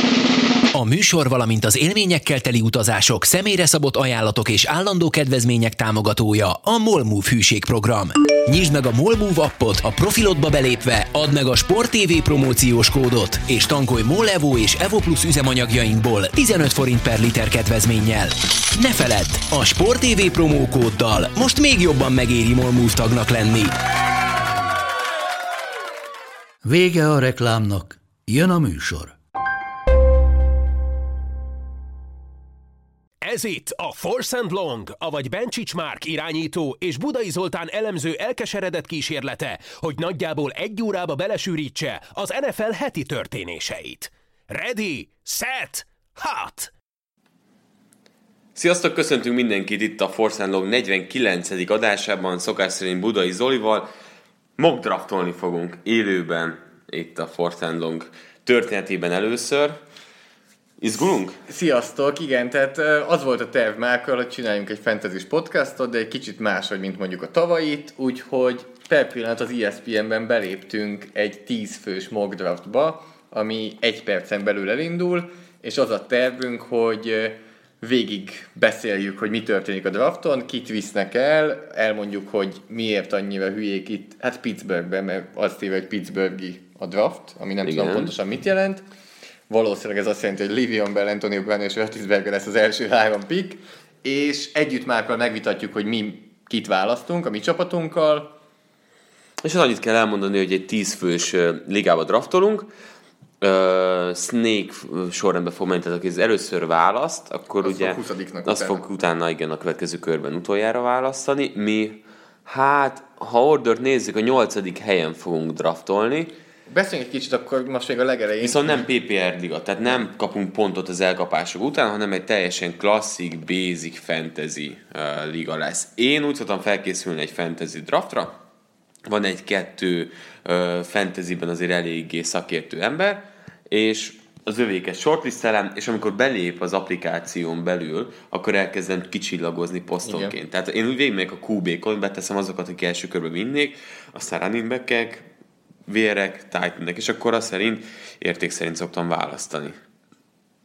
A műsor, valamint az élményekkel teli utazások, személyre szabott ajánlatok és állandó kedvezmények támogatója a Molmove hűségprogram. Nyisd meg a Molmove appot, a profilodba belépve add meg a Sport TV promóciós kódot, és tankolj Molevo és Evo Plus üzemanyagjainkból 15 forint per liter kedvezménnyel. Ne feledd, a Sport TV promókóddal most még jobban megéri Molmove tagnak lenni. Vége a reklámnak, jön a műsor. Ez itt a Force and Long, avagy Bencsics Márk irányító és Budai Zoltán elemző elkeseredett kísérlete, hogy nagyjából egy órába belesűrítse az NFL heti történéseit. Ready, set, hot! Sziasztok, köszöntünk mindenkit itt a Force and Long 49. adásában, szokás szerint Budai Zolival. Mock draftolni fogunk élőben itt a Force and Long történetében először. Izgulunk? Sziasztok! Igen, tehát ö, az volt a terv Márkkal, hogy csináljunk egy fantasy podcastot, de egy kicsit máshogy, mint mondjuk a tavalyit, úgyhogy per pillanat az E ESPN-ben beléptünk egy 10 fős mock draftba, ami egy percen belül elindul, és az a tervünk, hogy ö, végig beszéljük, hogy mi történik a drafton, kit visznek el, elmondjuk, hogy miért annyira hülyék itt, hát Pittsburghben, mert azt hívják, hogy Pittsburghi a draft, ami nem tudom Igen. pontosan mit jelent. Valószínűleg ez azt jelenti, hogy Livion Bell, Antonio Brown és Curtis Berger lesz az első három pick, és együtt Márkkal megvitatjuk, hogy mi kit választunk a mi csapatunkkal. És az annyit kell elmondani, hogy egy 10 fős ö, ligába draftolunk. Ö, Snake ö, sorrendben fog menni, tehát aki az először választ, akkor Az ugye fog 20-diknak az utána. fog utána igen a következő körben utoljára választani. Mi hát, ha ordert nézzük, a nyolcadik helyen fogunk draftolni, Beszéljünk egy kicsit akkor most még a legelején. viszont nem PPR liga, tehát nem kapunk pontot az elkapások után, hanem egy teljesen klasszik, basic fantasy ö, liga lesz. Én úgy szoktam felkészülni egy fantasy draftra, van egy-kettő ö, fantasyben azért eléggé szakértő ember, és az övéket shortlistelem, és amikor belép az applikáción belül, akkor elkezdem kicsillagozni posztonként. Igen. Tehát én úgy végigmegyek a QB-kon, beteszem azokat, akik első körbe vinnék, aztán running back-ek, vérek, titan és akkor azt szerint, érték szerint szoktam választani.